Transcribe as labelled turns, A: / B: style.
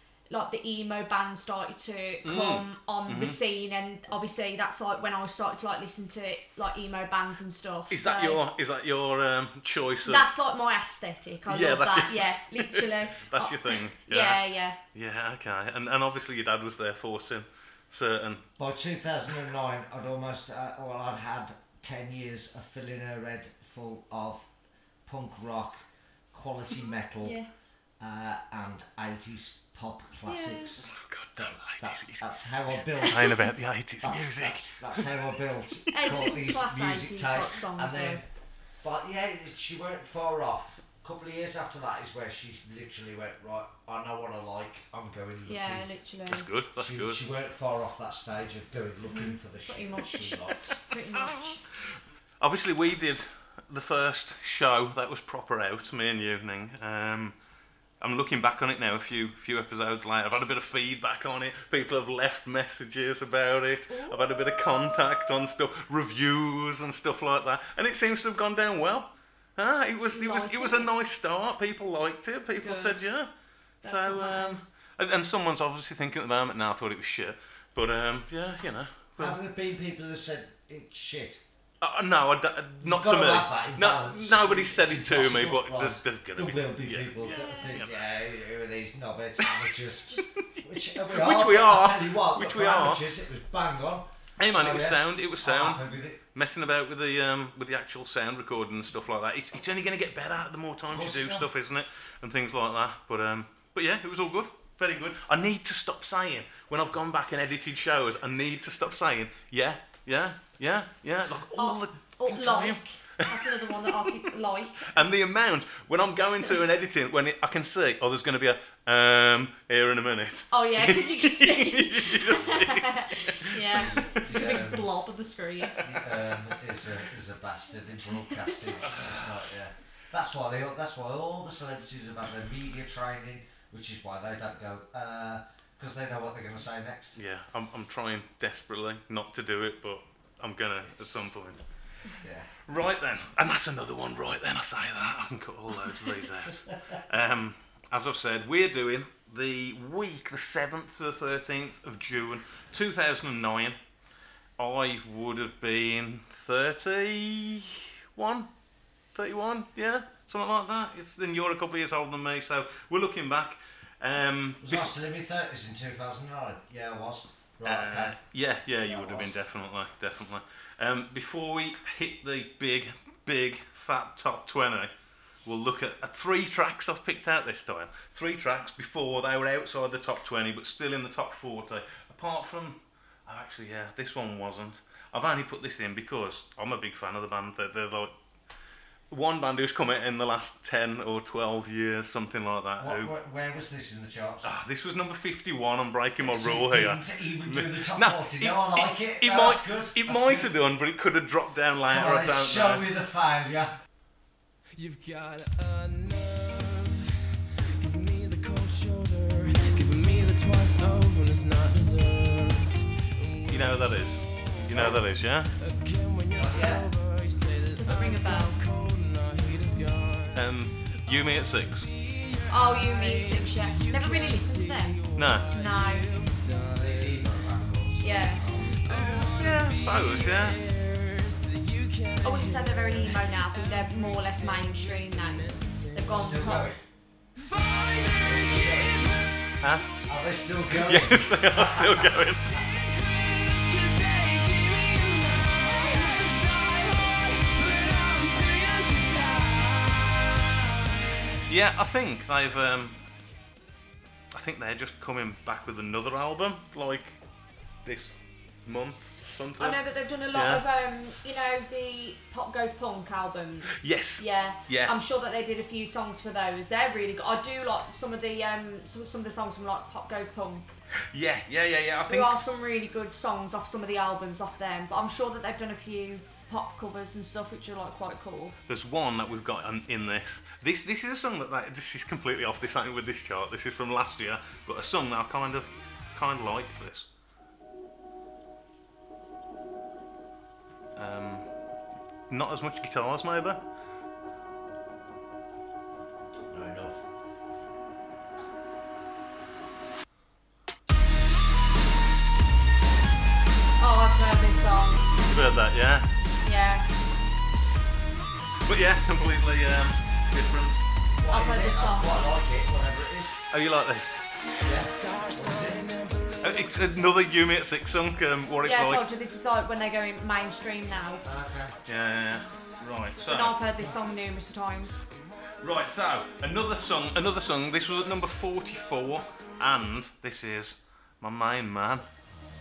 A: like the emo band started to
B: Mm.
A: come on
B: Mm-hmm.
A: the scene, and obviously that's like when I started to like listen to like emo bands and stuff.
B: Is that
A: so-
B: your is that your um, choice of.
A: That's like my aesthetic. I
B: Yeah,
A: love
B: that's
A: that. Yeah, literally.
B: That's
A: I-
B: your thing.
A: Yeah, yeah.
B: Yeah, okay. And, and obviously your dad was there forcing certain.
C: By 2009, I'd almost, uh, well, I'd had 10 years of filling her head full of punk rock, quality metal,
A: Mm-hmm. Yeah.
C: uh, and 80s pop classics.
B: Oh, God
C: That's, that's, that's how I built.
B: Lying about the 80s
C: That's,
B: music.
C: that's, that's how I built
A: And
C: Courtney's
A: plus
C: music
A: 80s
C: taste.
A: rock songs,
C: and then,
A: though.
C: but yeah, she went far off. A couple of years after that is where she literally went, right, I know what I like, I'm going looking.
A: Yeah, literally.
B: That's good, that's
C: she,
B: good.
C: she weren't far off that stage of going looking for the shit that
A: much.
C: she liked.
A: Pretty much.
B: Obviously, we did the first show that was proper out, me and you, Ning. Um, I'm looking back on it now, a few few episodes later. I've had a bit of feedback on it. People have left messages about it. I've had a bit of contact on stuff, reviews and stuff like that, and it seems to have gone down well. Ah, it was it was it was a nice start. People liked it. People
A: Good.
B: said yeah.
A: That's
B: so
A: what
B: um,
A: matters.
B: and, and someone's obviously thinking at the moment now. I thought it was shit, but um, yeah, you know. well-
C: Have there been people who said it's shit?
B: Uh, no, I d- uh, not to
C: Gotta
B: me.
C: have that in
B: no,
C: balance.
B: nobody said
C: It's
B: it to me,
C: impossible.
B: but
C: Right.
B: there's, there's gonna
C: There
B: be,
C: will be
B: yeah,
C: people
B: yeah.
C: that think, yeah, who are these knobheads amateurs? which, we
B: Which we are.
C: I tell you what,
B: Which
C: but
B: we
C: for
B: are.
C: amateurs, it was bang on.
B: Hey man,
C: So,
B: it was
C: yeah, Ah,
B: sound. It was
C: I'm
B: sound.
C: happy with it.
B: Messing about with the um, with the actual sound recording and stuff like that. It's, it's only going to get better the more times you
C: course
B: do
C: it will.
B: stuff, isn't it? And things like that. But um, but yeah, it was all good. Very good. I need to stop saying when I've gone back and edited shows. I need to stop saying yeah, yeah, yeah, yeah, like
C: Oh,
B: all the
A: Or
B: fucking time.
A: like. That's another one that I could like.
B: And the amount when I'm going through and editing, when it, I can see, oh, there's going to be a um here in a minute.
A: Oh yeah, because you can see.
B: You just see.
A: yeah, it's just a big
C: Yeah.
A: blob on the screen.
C: um, is a is a bastard in broadcasting. It's not, yeah. That's why they. all- That's why all the celebrities have had their media training, which is why they don't go because they know what they're going to say next.
B: yeah, I'm, I'm trying desperately not to do it, but I'm gonna at some point.
C: Yeah.
B: Right then, and that's another one. Right then, I say that I can cut all those of these out. Um, as I've said, we're doing the week, the seventh to the thirteenth of June, two thousand and nine. I would have been 31, 31, yeah, something like that. It's, then you're a couple of years older than me, so we're looking back. Um,
C: Was
B: bef-
C: I still in my thirties in two thousand nine? Yeah, I was. Right.
B: uh,
C: okay.
B: yeah, yeah, you
C: Yeah,
B: would have been
C: awesome.
B: definitely, definitely. Um, before we hit the big, big fat top twenty, we'll look at, at three tracks I've picked out this time. Three tracks before they were outside the top twenty, but still in the top forty. Apart from, oh, actually, yeah, this one wasn't. I've only put this in because I'm a big fan of the band. They're, they're like one band who's come out in the last ten or twelve years, something like that.
C: What,
B: who-
C: where, where was this in the charts?
B: oh. Ah, this was number fifty-one. I'm breaking my
C: So you
B: rule here.
C: Didn't even do the top
B: No,
C: forty. No, I like it.
B: It
C: No,
B: might,
C: that's good.
B: it
C: That's
B: might have
C: good.
B: done, but it could have dropped down later.
C: All
B: I
C: right,
B: don't
C: show
B: know.
C: me the failure.
D: You've got enough. Give me the cold shoulder. Give me the twice over when it's not deserved. And
B: You know who that is. You know who that is, yeah.
D: Again, when you're
C: Yeah.
D: sober, you say that
A: Does it ring a bell?
D: cold and our heat is gone.
B: Um, you me at six.
A: Oh, you mean six? Yeah, never really listened to them.
B: No.
A: No.
C: These emo records.
A: Yeah.
B: Yeah, I suppose. Yeah.
A: I wouldn't say they're very emo now. I think they're more or less mainstream now. They've gone
C: Still
A: pop.
C: going.
B: Huh?
C: Are they still going?
B: Yes, they are still going. Yeah, I think they've. Um, I think they're just coming back with another album, like this month, something.
A: I know that they've done a lot
B: Yeah.
A: of, um, you know, the Pop Goes Punk albums.
B: Yes.
A: Yeah.
B: Yeah.
A: I'm sure that they did a few songs for those. They're really good. I do like some of the um some, some of the songs from like Pop Goes Punk.
B: Yeah, yeah, yeah, yeah. I
A: There
B: think.
A: are some really good songs off some of the albums off them, but I'm sure that they've done a few pop covers and stuff which are like quite cool.
B: There's one that we've got in, in this. This this is a song that like, this is completely off. This ain't with this chart. This is from last year, but a song that I kind of kind of like this. Um, not as much guitars maybe.
C: No, enough.
A: Oh, I've heard this song.
B: You've heard that, yeah.
A: Yeah.
B: But yeah, completely um, different.
A: I've
C: Is
A: heard
C: it?
A: this
C: I
A: song.
C: quite like it, whatever it is.
B: Oh, you like this? Oh, It's another Yumi at Six song. Um, what it's
A: Yeah, I
B: like.
A: told you this is like when they're going mainstream now.
C: Okay.
B: Yeah, yeah, yeah. Right. So.
A: And I've heard this song numerous times.
B: Right, so another song, another song. This was at number 44, and this is my main man.